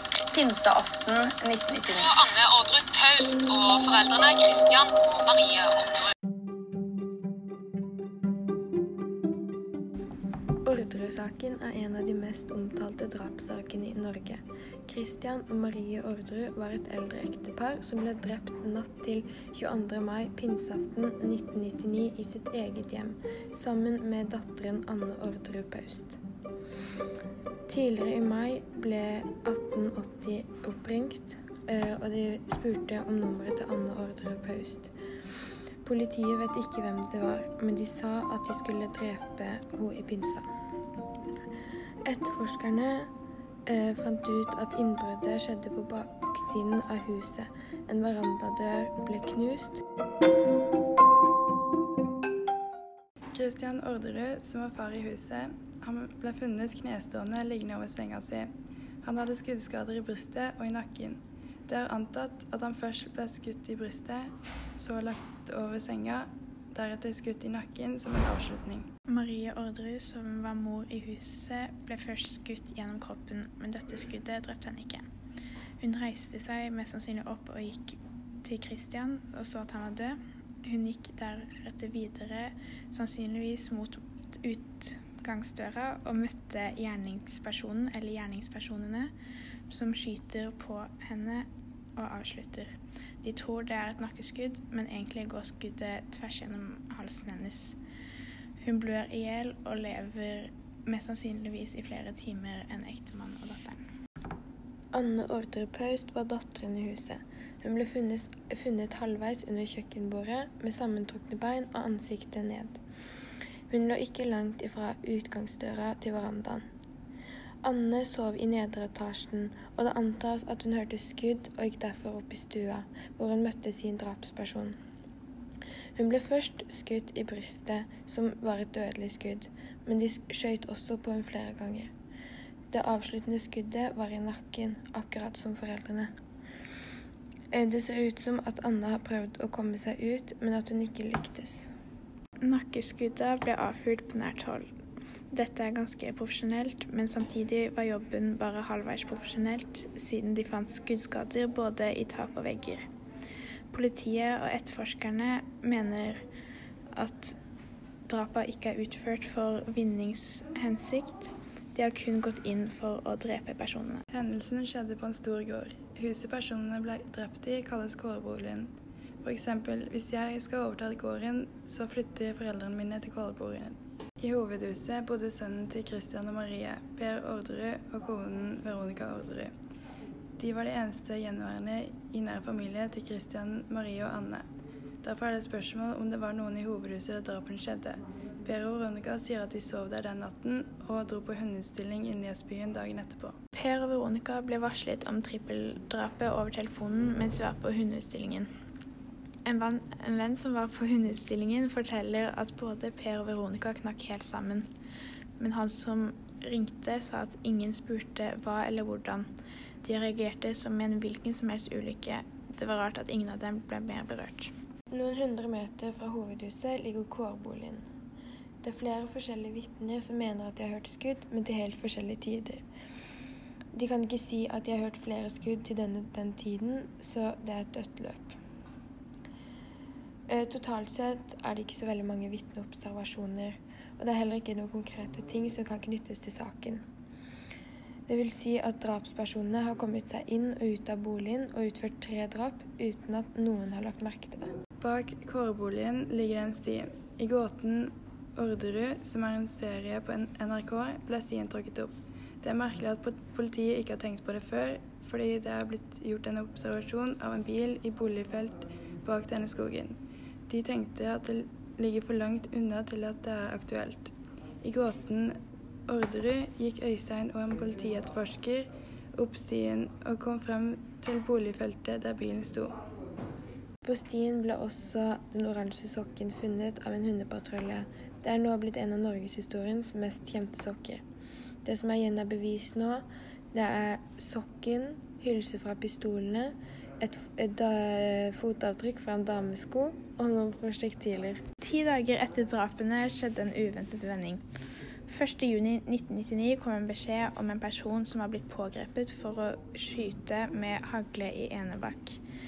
Pinseaften 1999. Anne Ordrud Paust og foreldrene Christian og Marie Ordrud. Orderud-saken er en av de mest omtalte drapssakene i Norge. Christian og Marie Orderud var et eldre ektepar som ble drept natt til 22. mai, pinseaften 1999, i sitt eget hjem, sammen med datteren Anne Orderud Paust. Tidligere i mai ble 1880 oppringt, eh, og de spurte om nummeret til Anne Orderud Paust. Politiet vet ikke hvem det var, men de sa at de skulle drepe henne i pinsa. Etterforskerne eh, fant ut at innbruddet skjedde på baksiden av huset. En verandadør ble knust. Christian Orderud, som var far i huset, han ble funnet knestående liggende over senga si. Han hadde skuddskader i brystet og i nakken. Det er antatt at han først ble skutt i brystet, så lagt over senga, deretter skutt i nakken som en avslutning. Marie Orderud, som var mor i huset, ble først skutt gjennom kroppen, men dette skuddet drepte henne ikke. Hun reiste seg mest sannsynlig opp og gikk til Christian og så at han var død. Hun gikk deretter videre, sannsynligvis mot utgangsdøra, og møtte gjerningspersonen eller gjerningspersonene, som skyter på henne og avslutter. De tror det er et nakkeskudd, men egentlig går skuddet tvers gjennom halsen hennes. Hun blør i hjel og lever mest sannsynligvis i flere timer enn ektemann og datteren. Anne Orderud Paust var datteren i huset. Hun ble funnet, funnet halvveis under kjøkkenbordet med sammentrukne bein og ansiktet ned. Hun lå ikke langt ifra utgangsdøra til verandaen. Anne sov i nedre etasjen, og det antas at hun hørte skudd og gikk derfor opp i stua, hvor hun møtte sin drapsperson. Hun ble først skutt i brystet, som var et dødelig skudd, men de skjøt også på henne flere ganger. Det avsluttende skuddet var i nakken, akkurat som foreldrene. Det ser ut som at Anna har prøvd å komme seg ut, men at hun ikke lyktes. Nakkeskuddet ble avfyrt på nært hold. Dette er ganske profesjonelt, men samtidig var jobben bare halvveis profesjonelt, siden de fant skuddskader både i tak og vegger. Politiet og etterforskerne mener at drapene ikke er utført for vinningshensikt. De har kun gått inn for å drepe personene. Hendelsen skjedde på en stor gård. Huset personene ble drept i, kalles kåreboligen. F.eks. hvis jeg skal overta gården, så flytter foreldrene mine til kåreboligen. I hovedhuset bodde sønnen til Christian og Marie, Per Orderud og konen Veronica Orderud. De var de eneste gjenværende i nær familie til Christian, Marie og Anne. Derfor er det spørsmål om det var noen i hovedhuset da drapene skjedde. Per og Veronica sier at de sov der den natten, og dro på hundeutstilling i Nesbyen dagen etterpå. Per og Veronica ble varslet om trippeldrapet over telefonen mens de var på hundeutstillingen. En, en venn som var på hundeutstillingen, forteller at både Per og Veronica knakk helt sammen. Men han som ringte, sa at ingen spurte hva eller hvordan. De reagerte som i en hvilken som helst ulykke. Det var rart at ingen av dem ble mer berørt. Noen hundre meter fra hovedhuset ligger kårboligen. Det er flere forskjellige vitner som mener at de har hørt skudd, men til helt forskjellige tider. De kan ikke si at de har hørt flere skudd til denne, den tiden, så det er et dødt løp. Eh, totalt sett er det ikke så veldig mange vitneobservasjoner, og det er heller ikke noen konkrete ting som kan knyttes til saken. Det vil si at drapspersonene har kommet seg inn og ut av boligen og utført tre drap uten at noen har lagt merke til det. Bak kåreboligen ligger det en sti. I gåten Orderud, som er en serie på NRK, ble stien tråkket opp. Det er merkelig at politiet ikke har tenkt på det før, fordi det er blitt gjort en observasjon av en bil i boligfelt bak denne skogen. De tenkte at det ligger for langt unna til at det er aktuelt. I gåten Orderud gikk Øystein og en politietterforsker opp stien og kom frem til boligfeltet der bilen sto. På stien ble også den oransje sokken funnet av en hundepatrulje. Det er nå blitt en av norgeshistoriens mest kjente sokker. Det som er igjen av bevis nå, det er sokken, hylse fra pistolene, et, et, et fotavtrykk fra en damesko og noen prosjektiler. Ti dager etter drapene skjedde en uventet vending. 1.6.1999 kom en beskjed om en person som var blitt pågrepet for å skyte med hagle i Enebakk.